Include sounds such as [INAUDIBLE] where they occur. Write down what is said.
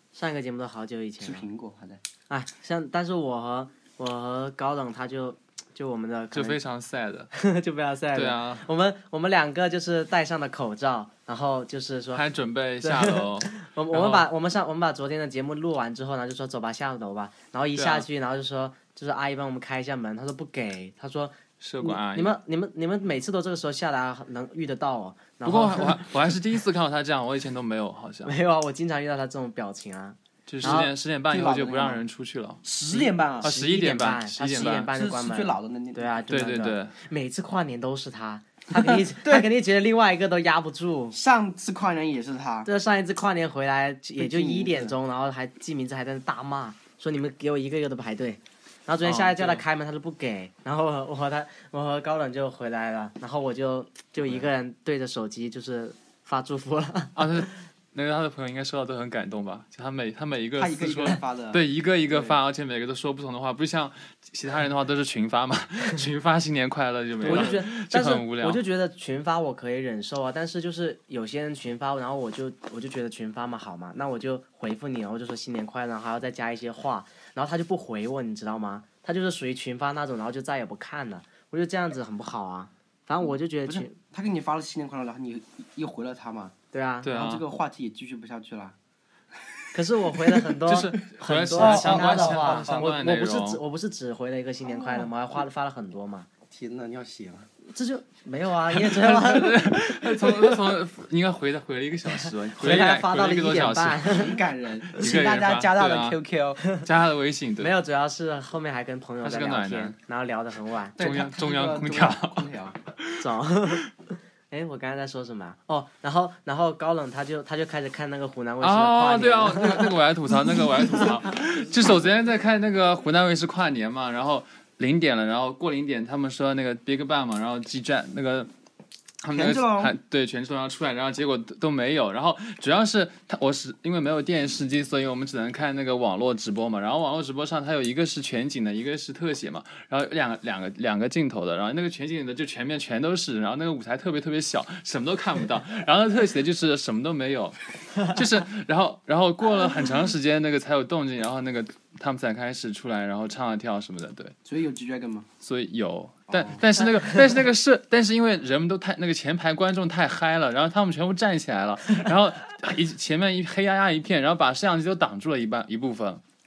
上一个节目都好久以吃前了。苹果，还在。哎，像但是我和我和高冷他就就我们的可就能非常 sad。 [LAUGHS] 就不要晒了。对啊，我们我们两个就是戴上了口罩，然后就是说，还准备下楼，我我们然后把我们上我们把昨天的节目录完之后呢，就说走吧下楼吧，然后一对下啊去，然后就说就是阿姨帮我们开一下门，她说不给，她说社管阿姨你。们你们你们每次都这个时候下来啊能遇得到哦，然不过我后还我还我还是第一次看到他这样，我以前都没有，好 [LAUGHS] 像没有啊，我经常遇到她这种表情啊，就十然后点十点半以后就不让最老的那个人出去了。十点半啊啊， 11 11点点半半， 11她点点半就就是关是门最了，老的那那对啊，对对那个，对，每次跨年都是她，他肯定他肯定觉得另外一个都压不住。上次跨年也是他，这上一次跨年回来也就被记名字一点钟，然后还记名字还在那大骂，说你们给我一个一个的排队。然后昨天下来叫他开门，他都不给。然后我和他，我和高冷就回来了，然后我就就一个人对着手机就是发祝福了。啊，他那个他的朋友应该收到都很感动吧？就他每他每一个他一个私一说个人发的，，对，一个一个对发，而且每个都说不同的话，不是像其他人的话都是群发嘛， [LAUGHS] 群发新年快乐就没我了就。觉得， [LAUGHS] 就但是很无聊我就觉得群发我可以忍受啊，但是就是有些人群发，然后我就我就觉得群发嘛好嘛，那我就回复你，然后就说新年快乐，然后还要再加一些话，然后他就不回我，你知道吗？他就是属于群发那种，然后就再也不看了，我觉得这样子很不好啊。反正我就觉得不是群，他给你发了新年快乐，然后你又回了他嘛，对啊，对然后啊这，个话题也继续不下去了。可是我回了很多， [LAUGHS] 就是回来很多是其相他关的相话关，相我关的我内不是只容。我不是只回了一个新年快乐吗？我还发了发了很多嘛， [LAUGHS] 天呐，你要写 [LAUGHS] 了，这就没有啊，你也知道啊，从从应该回的回了一个小时吧， [LAUGHS] 回了来来发回到了了一个一多点小时，半。很感人，一请个大人家发加到对了啊 QQ，加他的微信，没对，有，主要是后面还跟朋友他是在个聊暖天男，然后聊得很 [LAUGHS] 晚，对中央他他中 [LAUGHS] 这央个空中调央空调，走。 [LAUGHS] 哎，我刚才在说什么啊、哦，然后然后高冷他就他就开始看那个湖南卫视的跨哦，年对啊了，那个那个我来吐槽，那个我来吐槽。 [LAUGHS] 就是我昨天在看那个湖南卫视跨年嘛，然后零点了，然后过零点，他们说那个 Big Bang 嘛，然后 G 站那个。他们那权志个龙还对权志龙要出来，然后结果都都没有。然后主要是他，我是因为没有电视机，所以我们只能看那个网络直播嘛。然后网络直播上它有一个是全景的，一个是特写嘛。然后有两个两个两个镜头的，然后那个全景的就全面全都是，然后那个舞台特别特别小，什么都看不到。然后特写的就是什么都没有，就是，然后，然后过了很长时间，那个才有动静，然后那个他们才开始出来，然后唱啊跳什么的，对，所以有 G Dragon 吗？所以哦有，但但是那个， [LAUGHS] 但是那个是，但是因为人们都太那个前排观众太嗨了，然后他们全部站起来了， [LAUGHS] 然后一前面一黑压压一片，然后把摄像机都挡住了一半一部分，